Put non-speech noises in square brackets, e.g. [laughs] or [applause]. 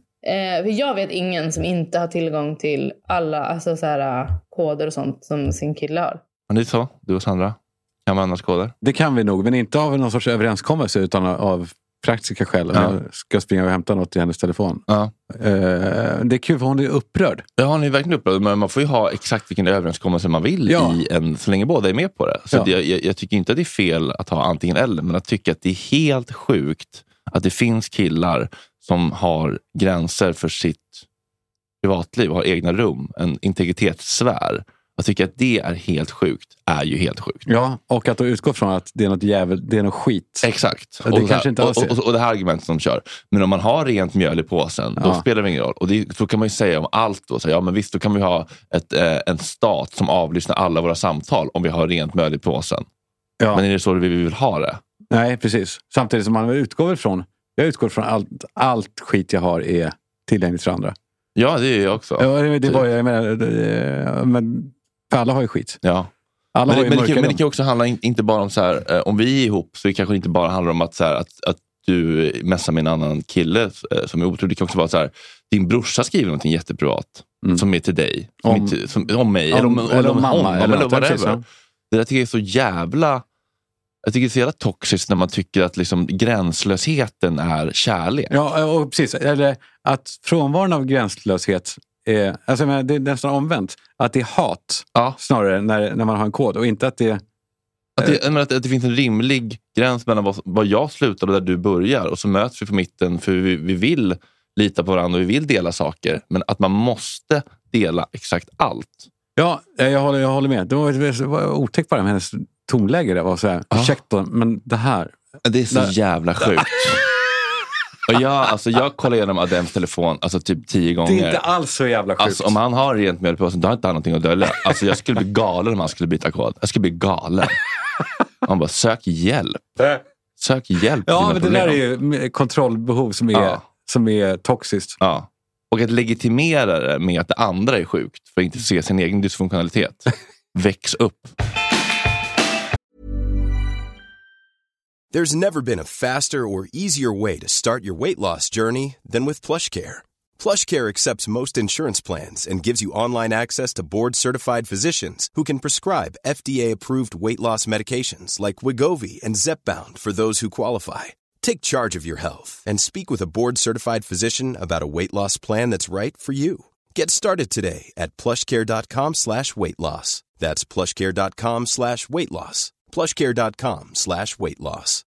Eh, för jag vet ingen som inte har tillgång till alla alltså så här, eh, koder och sånt som sin kille har. Men det är så, du och Sandra. Kan man annars koder? Det kan vi nog, men inte av någon sorts överenskommelse utan av praktiska skäl. Om Ja. jag ska springa och hämta något i hennes telefon. Ja. Eh, det är kul för hon är upprörd. Ja, han är verkligen upprörd. Men man får ju ha exakt vilken överenskommelse man vill Ja. i en, så länge båda är med på det. Så Ja. att jag, jag, jag tycker inte att det är fel att ha antingen eller, men jag tycker att det är helt sjukt att det finns killar som har gränser för sitt privatliv och har egna rum, en integritetssfär. Jag tycker att det är helt sjukt, är ju helt sjukt. Ja, och att då utgå från att det är något jävel, det är något skit. Exakt. Ja, det och, så kanske här, inte och, alls är. och, och det här argumentet som de kör. Men om man har rent mjöl i påsen, då Ja. spelar det ingen roll. Och det, så kan man ju säga om allt. Då, så här, ja, men visst, då kan vi ha ett, eh, en stat som avlyssnar alla våra samtal om vi har rent mjöl i påsen. Ja. Men är det så vi vill ha det? Nej, precis. Samtidigt som man utgår ifrån, jag utgår från allt, allt skit jag har är tillgängligt för andra. Ja, det är jag också. Ja, det, det var, jag menar, det, men, för alla har ju skit. Ja. Alla Men, det, har ju men, det mörka kan, men det rum. kan också handla in, inte bara om så här, eh, om vi är ihop, så det kanske inte bara handlar om att, så här, att, att du messar med en annan kille eh, som är otrolig. Det kan också vara så här, din brorsa skriver någonting jätteprivat Mm. som är till dig, som Om- om, är till, som, om mig, om- eller om, eller om mamma, honom, eller eller något, ja, precis, whatever. ja. Det där tycker jag är så jävla jag tycker det är så jävla toxiskt när man tycker att liksom gränslösheten är kärlek. Ja, och precis. Eller att frånvaron av gränslöshet är, alltså, jag menar, det är nästan omvänt. Att det är hat Ja. snarare när, när man har en kod och inte att det... Att, Eh. det, jag menar att, att det finns en rimlig gräns mellan vad, vad jag slutar och där du börjar. Och så möts vi på mitten för vi, vi vill lita på varandra och vi vill dela saker. Men att man måste dela exakt allt. Ja, eh, jag håller, jag håller med. Det var, det var otäckt bara med hennes tonläge. Det var så här, ursäkta, men det här. Det är så jävla sjukt. [laughs] och jag, alltså, jag kollar igenom Adems telefon alltså, typ tio Det gånger. är inte alls så jävla sjukt. Alltså, om han har rent mjöl i påsen, då har inte han någonting att dölja. Alltså, jag skulle bli galen om han skulle byta kod. Jag skulle bli galen. Han bara, sök hjälp. Sök hjälp med dina Ja, Eh, men det problem. där är ju kontrollbehov som är, Ja. som är toxiskt. Ja. Och att legitimera det med att det andra är sjukt för att inte se sin egen dysfunktionalitet. Väx upp. There's never been a faster or easier way to start your weight loss journey than with PlushCare. PlushCare accepts most insurance plans and gives you online access to board-certified physicians who can prescribe FDA-approved weight loss medications like Wigovi and Zepbound for those who qualify. Take charge of your health and speak with a board-certified physician about a weight loss plan that's right for you. Get started today at plushcare.com slash weight loss. That's plushcare.com slash weight loss. plushcare.com slash weight loss.